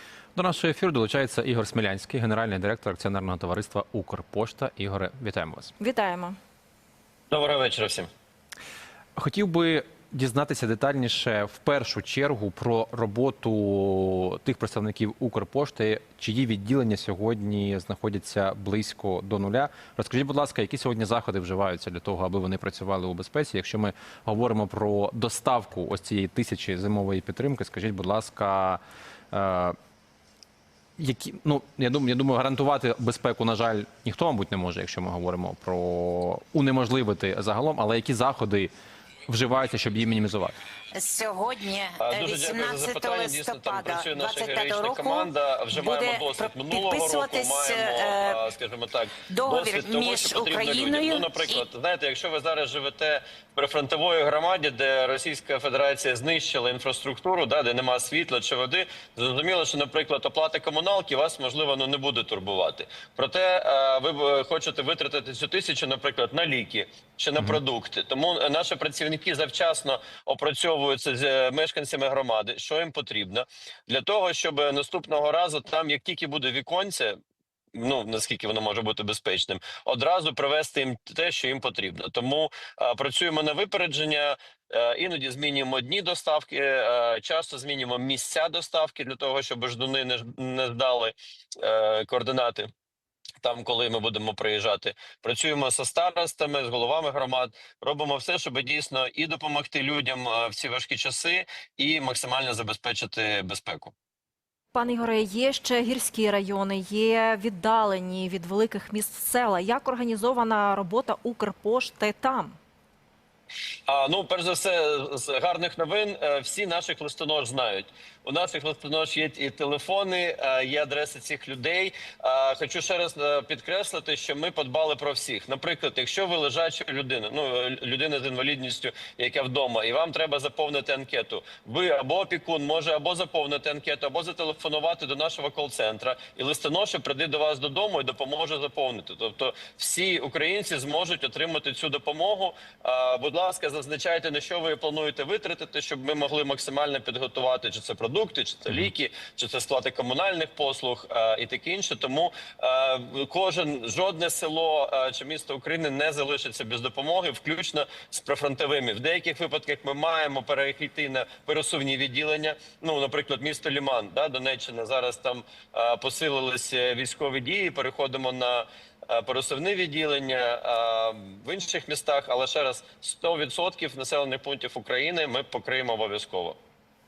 До нашого ефіру долучається Ігор Смілянський, генеральний директор акціонерного товариства Укрпошта. Ігоре, вітаємо вас. Вітаємо. Доброго вечора всім. Хотів би дізнатися детальніше в першу чергу про роботу тих представників Укрпошти, чиї відділення сьогодні знаходяться близько до нуля. Розкажіть, будь ласка, які сьогодні заходи вживаються для того, аби вони працювали у безпеці? Якщо ми говоримо про доставку ось цієї тисячі зимової підтримки, скажіть, будь ласка. е, Які ну я думаю, я думаю, гарантувати безпеку, на жаль, ніхто, мабуть, не може, якщо ми говоримо про унеможливити загалом, але які заходи вживаються, щоб її мінімізувати? Сьогодні, е, Дуже дякую за 18 запитання. Дійсно, там листопада працює наша 25 героїчна року команда. Вживаємо буде досвід минулого року. підписуватись, Маємо, е, скажімо так, договір досвід того, між що потрібно Україною. Ну, наприклад, знаєте, якщо ви зараз живете в прифронтової громаді, де Російська Федерація знищила інфраструктуру, да, де нема світла чи води, зрозуміло, що, наприклад, оплата комуналки вас можливо ну, не буде турбувати. Проте е, ви б хочете витратити цю тисячу, наприклад, на ліки чи на продукти. Тому е, наші працівники завчасно опрацьовуються з е, мешканцями громади, що їм потрібно для того, щоб наступного разу там, як тільки буде віконце. Ну наскільки воно може бути безпечним, одразу привести їм те, що їм потрібно. Тому е, працюємо на випередження. Е, іноді змінюємо дні доставки, е, часто змінюємо місця доставки для того, щоб ждуни не, не здали е, координати. Там, коли ми будемо приїжджати, працюємо з старостами, з головами громад, робимо все, щоб дійсно і допомогти людям е, в ці важкі часи, і максимально забезпечити безпеку. Пане Ігоре, є ще гірські райони, є віддалені від великих міст села. Як організована робота Укрпошти там? А ну, перш за все, з гарних новин е, всі наших листонож знають. У наших листонож є і телефони, е, є адреси цих людей. Хочу ще раз е, підкреслити, що ми подбали про всіх. Наприклад, якщо ви лежача людина, ну людина з інвалідністю, яка вдома, і вам треба заповнити анкету. Ви або опікун може або заповнити анкету, або зателефонувати до нашого кол-центра, і листоноша прийде до вас додому і допоможе заповнити. Тобто, всі українці зможуть отримати цю допомогу. Будь ласка, зазначайте на що ви плануєте витратити, щоб ми могли максимально підготувати, чи це продукти, чи це ліки, чи це сплати комунальних послуг е, і таке інше. Тому е, кожен жодне село е, чи місто України не залишиться без допомоги, включно з прифронтовими. В деяких випадках ми маємо перейти на пересувні відділення. Ну, наприклад, місто Ліман, да, Донеччина. Зараз там е, посилилися військові дії. Переходимо на е, пересувне відділення е, в інших містах, але ще раз 100% населених пунктів України ми покриємо обов'язково.